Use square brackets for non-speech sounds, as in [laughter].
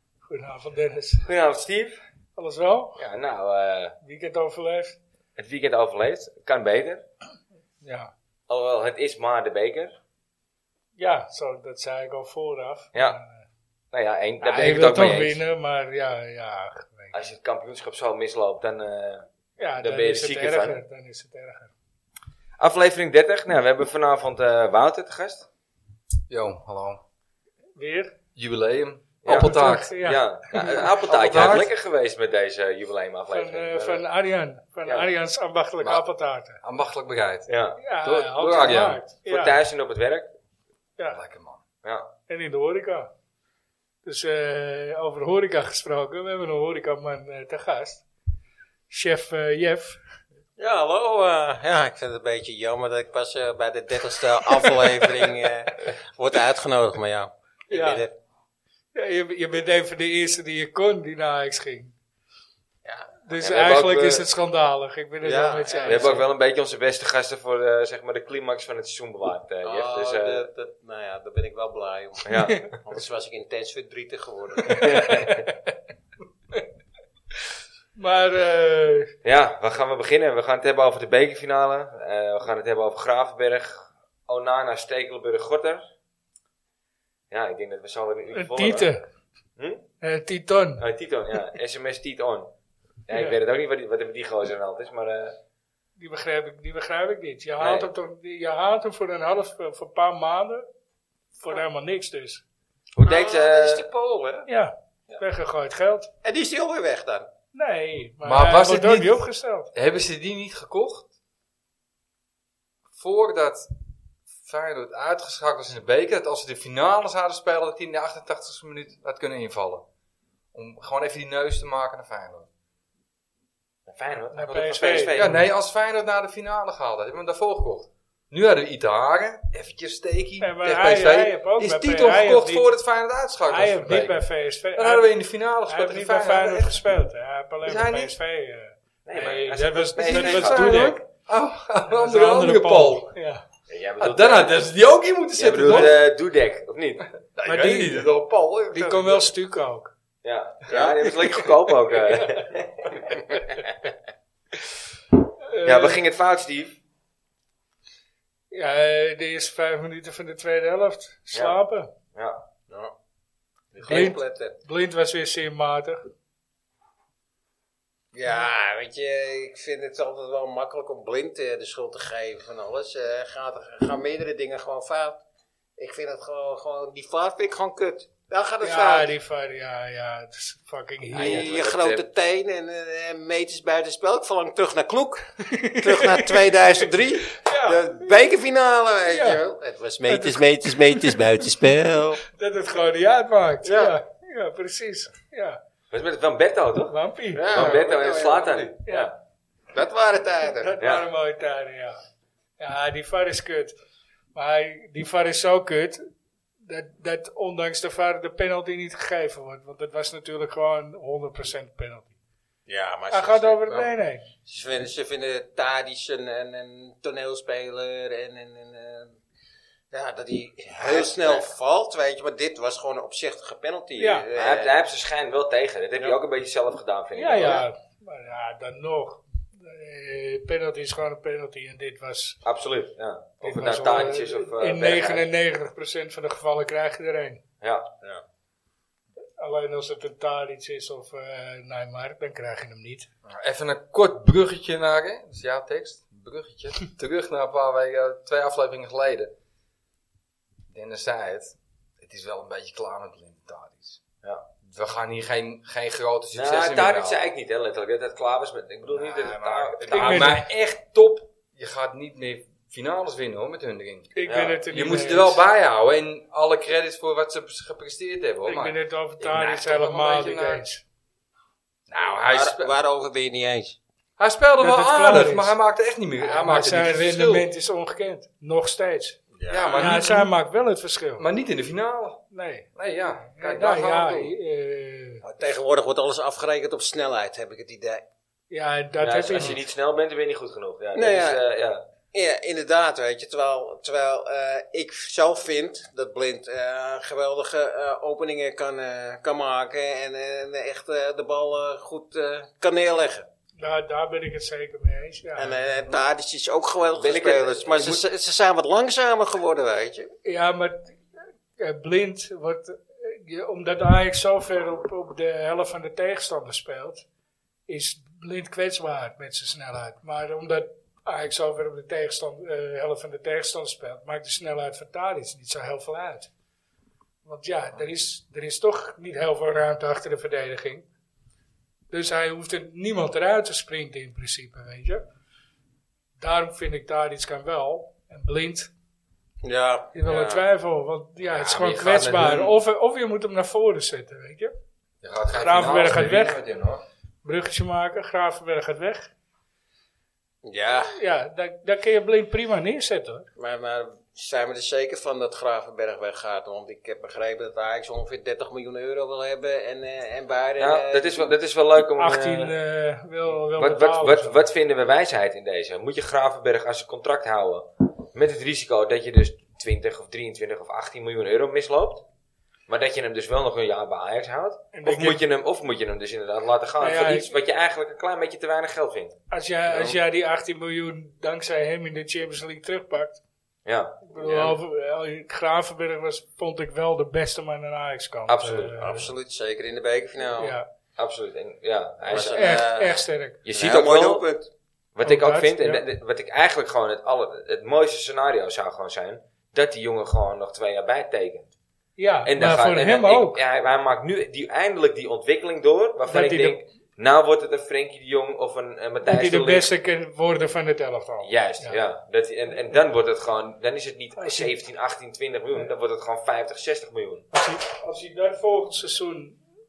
Goedenavond Dennis. Goedenavond, Steve. Alles wel? Ja, nou, eh, Weekend overleefd? het weekend overleefd. Kan beter. Ja. Alhoewel, het is maar de beker. Ja, zo, dat zei ik al vooraf. Ja. Nou ja, één, daar Ja, ben je ik het wil ook mee toch eens. winnen, maar ja, ja. weet ik. Als je het kampioenschap zo misloopt, dan... eh, Ja, daar dan, ben je is het zieker van. erger. Dan is het erger. Aflevering 30. Nou, we hebben vanavond eh, Wouter te gast. Jo, hallo. Weer? Jubileum. Ja. Appeltaart. Ja. ja Nou, een appeltaartje had Appeltaart. lekker geweest met deze Van, jubileumaflevering. eh Maar, van Arjan. Van Ja. Arjans ambachtelijke Maar- appeltaarten. Ambachtelijk bereid. ja, Ja, Door- had door ze Arjan. gemaakt. voor Ja. thuis en op het werk. ja, Lekker man. Ja, en in de horeca. Dus eh, over horeca gesproken. We hebben een horecaman eh te gast. Chef eh, Jeff. Ja, hallo. eh, ja, ik vind het een beetje jammer dat ik pas eh, bij de dertigste [laughs] aflevering eh word uitgenodigd. Maar ja, ik Ja. weet het. Ja, je, je bent een van de eerste die je kon die naar Ajax ging. Ja. Dus Ja, we hebben eigenlijk ook, eh, is het schandalig. Ik ben het Ja, wel met je ja, we eens. hebben ook wel een beetje onze beste gasten voor eh, zeg maar de climax van het seizoen bewaard, eh, Jeff. Oh, dus, eh, dat- dat- nou ja, daar ben ik wel blij om. ja. [laughs] Anders was ik intens verdrietig geworden. [laughs] Maar eh, ja, waar gaan we beginnen? We gaan het hebben over de bekerfinale. Eh, we gaan het hebben over Gravenberg, Onana, Stekelenburg, Gorter. Ja, ik denk dat we zo weer een uur een vol hebben. tieten. Hm? Een titon. Oh, Titon, ja. [laughs] SMS Titon. Ja, ik Ja. weet het ook niet wat, die- wat er met die gozer aan de hand is, maar... eh, Die begrijp ik, die begrijp ik niet. Je haalt, Nee. hem toch, je haalt hem voor een half, eh, voor een paar maanden. Voor helemaal niks dus. hoe deed... Ah, dat is eh die Pool, hè? Ja, weggegooid geld. En die is die alweer weg dan. Nee, maar, Maar hij was wordt het ook niet- Oh, niet opgesteld. Hebben ze die niet gekocht? Voordat Feyenoord uitgeschakeld was in de beker. Dat als ze de finale zouden spelen, dat hij in de 88e minuut had kunnen invallen. Om gewoon even die neus te maken naar Feyenoord. Feyenoord, Naar hij wilde van PSV. PSV. Ja, nee, als Feyenoord naar de finale gehaald had, hebben we hem daarvoor gekocht. Nu hadden we Itaharen, eventjes steekie, Ja, maar tegen hij- PSV. hij heeft ook is bij titel P- hij gekocht heeft niet- voordat Feyenoord uitschakeld Hij was in heeft de niet beker. bij VSV. Dan hadden we in de finale hij heeft gespeeld. niet in bij Feyenoord Echt- gespeeld. Hij heeft alleen Is bij hij PSV. niet- eh, Nee, maar Nee, hij dat zat was- bij dat PSV. was Ja, toen, Feyenoord? Oh, [laughs] dat is andere, andere Paul. Ja. Jij Ah, bedoelt... eh, dan hadden ze die ook in moeten Jij zetten, bedoelt toch? eh, Dudek, of niet? Nee, maar ik weet die- niet, dat is wel Paul. hè. Die kon wel stukken ook. Ja, ja die was lekker goedkoop ook. eh. [laughs] ja, we gingen het fout, Steve. Eh, Ja, eh, de eerste vijf minuten van de tweede helft. Slapen. Ja. Nou, Blind. geen pletter. Blind was weer zeer matig. Ja, weet je, ik vind het altijd wel makkelijk om blind eh, de schuld te geven van alles. Eh gaat, gaan meerdere dingen gewoon fout. Ik vind het gewoon, gewoon die vaart vind ik gewoon kut. Daar gaat het Ja, fout. die var, ja, ja, het is fucking Je- hier. ja, je dat- grote teen en eh, meters buiten spel. Ik verlang terug naar [laughs] Kloek. terug naar 2003. De bekerfinale, weet Ja. je wel. Het was meters, meters, meters buiten spel. Dat het gewoon niet uitmaakt. Ja, Ja. ja, precies. Ja, Wat is met Van Betto, toch? lampie. Ja. Van Betto en Lamberto, Slatan. ja. Ja. Dat waren tijden. Dat Ja. waren mooie tijden, ja. Ja, die var is kut. Maar hij- die var is zo kut. Dat, dat ondanks de var de penalty niet gegeven wordt. Want dat was natuurlijk gewoon 100% penalty. Ja, maar Hij gaat over het been heen. Ze vinden, ze vinden Tadic een, een, een toneelspeler en, en, en, eh, ja, dat hij heel snel valt, weet je. Maar dit was gewoon een opzichtige penalty. Ja. Eh, Hij, heeft, hij heeft zijn schijn wel tegen. Dat heb je Ja. ook een beetje zelf gedaan, vind ik. Ja, Oh, ja. Maar ja, dan nog. Eh, penalty is gewoon een penalty. En dit was... Absoluut. Ja. Of het dit nou was wel, eh, taartjes of... eh, in Berghuis. 99% van de gevallen krijg je er een. Ja. Alleen als het een Tadic is of eh Neymar, dan krijg je hem niet. Nou, [laughs] Even een kort bruggetje naar, hè? dat is jouw tekst. [laughs] Bruggetje. Terug naar een paar weken, eh, twee afleveringen geleden. Dennis zei het, het is wel een beetje klaar met Blind Tadic. Ja. We gaan hier geen, geen grote successen Nou, meer halen. Tadic zei ik niet, hè, letterlijk. Dat het klaar was met... Ik bedoel niet dat Nee, het maar, Tadic- nou, ben- maar echt top. Je gaat niet meer finales winnen hoor, met hun erin. Ik Ja, ben het er Je niet moet mee het er wel eens. bij houden en alle credits voor wat ze gepresteerd hebben hoor. Ik ben Oh, Maar, het over neig Tadic toch wel een helemaal beetje niet naar- eens. nou, hij, waar, spe- waarover ben je niet eens? hij speelde dat wel het klaar aardig, is. maar hij maakte echt niet meer. hij maar maakte niet zijn het verschil. rendement is ongekend. Nog steeds. Ja, maar, Maar ja, niet, zij maakt wel het verschil. maar niet in de finale. nee. Nee, ja. Kijk, daar nou, gaan ja, we door. eh, Nou, tegenwoordig wordt alles afgerekend op snelheid, heb ik het idee. ja, dat Ja, heb als, je als je niet. niet snel bent, dan ben je niet goed genoeg. Ja, dat Nee, is, ja. eh, ja. Ja, inderdaad, weet je. Terwijl, terwijl eh, ik zelf vind dat Blind eh, geweldige eh, openingen kan, eh, kan maken en, en echt eh, de bal eh, goed eh, kan neerleggen. Daar, daar ben ik het zeker mee eens. Ja, En eh Tadic is ook geweldig Ben ik het- spelers, maar ik ze, moet- ze- ze zijn wat langzamer geworden, weet je. ja maar eh, blind wordt. eh, je- omdat Ajax zo ver op, op de helft van de tegenstander speelt, is blind kwetsbaar met zijn snelheid. Maar omdat Ajax zo ver op de tegenstand, eh, helft van de tegenstander speelt, maakt de snelheid van Tadic niet zo heel veel uit. Want ja, er is, er is toch niet heel veel ruimte achter de verdediging. Dus hij hoeft er niemand eruit te sprinten in principe, weet je. Daarom vind ik Tadic kan wel. En blind Ja. je wel Ja. een twijfel, want ja, het is maar gewoon je gaat met kwetsbaar. hun- Of, of je moet hem naar voren zetten, weet je. Je gaat geen Gravenberg finales gaat meer winnen met hem, hoor. Bruggetje maken, Gravenberg gaat weg. Ja, Ja, daar, daar kun je blind prima neerzetten. hoor. maar, maar zijn we er zeker van dat Gravenberg weggaat? Want ik heb begrepen dat Ajax ongeveer 30 miljoen euro wil hebben en, eh en Bayern... Nou, eh, dat is wel, dat is wel leuk om... eh, 18 eh, wil, wil wat, wat, betalen wat, zo. wat vinden we wijsheid in deze? Moet je Gravenberg aan zijn contract houden met het risico dat je dus 20 of 23 of 18 miljoen euro misloopt? Maar dat je hem dus wel nog een jaar bij Ajax houdt? En Of denk moet, je hem, of moet je hem dus inderdaad laten gaan Nou ja, voor ik- iets wat je eigenlijk een klein beetje te weinig geld vindt? Als jij, als jij die 18 miljoen dankzij hem in de Champions League terugpakt. Ja, Ik bedoel, over- eh, Gravenberg was, vond ik wel de beste man aan Ajax kant. Absoluut, eh, Absoluut, zeker in de bekerfinale. Ja, absoluut. En, ja, hij Was is, een, echt, eh, echt sterk. je een ziet heel ook mooi wel... doelpunt. Wat ik ook Inderdaad, vind, en ja. dat- dat- wat ik eigenlijk gewoon het, alle, het mooiste scenario zou gewoon zijn, dat die jongen gewoon nog twee jaar bijtekent. Ja, En dan maar gaat- voor en hem dan- ik- ook. ja, hij, hij maakt nu die, eindelijk die ontwikkeling door, waarvan Dat ik hij de- denk, nou wordt het een Frenkie de Jong of een, eh, dat Matthijs de hij de Ligt. beste kan worden van het elftal. Juist, ja. Dat, hij- en, en dan wordt het gewoon, dan is het niet Als je- 17, 18, 20 miljoen, dan wordt het gewoon 50, 60 miljoen. Als hij, als hij dat volgend seizoen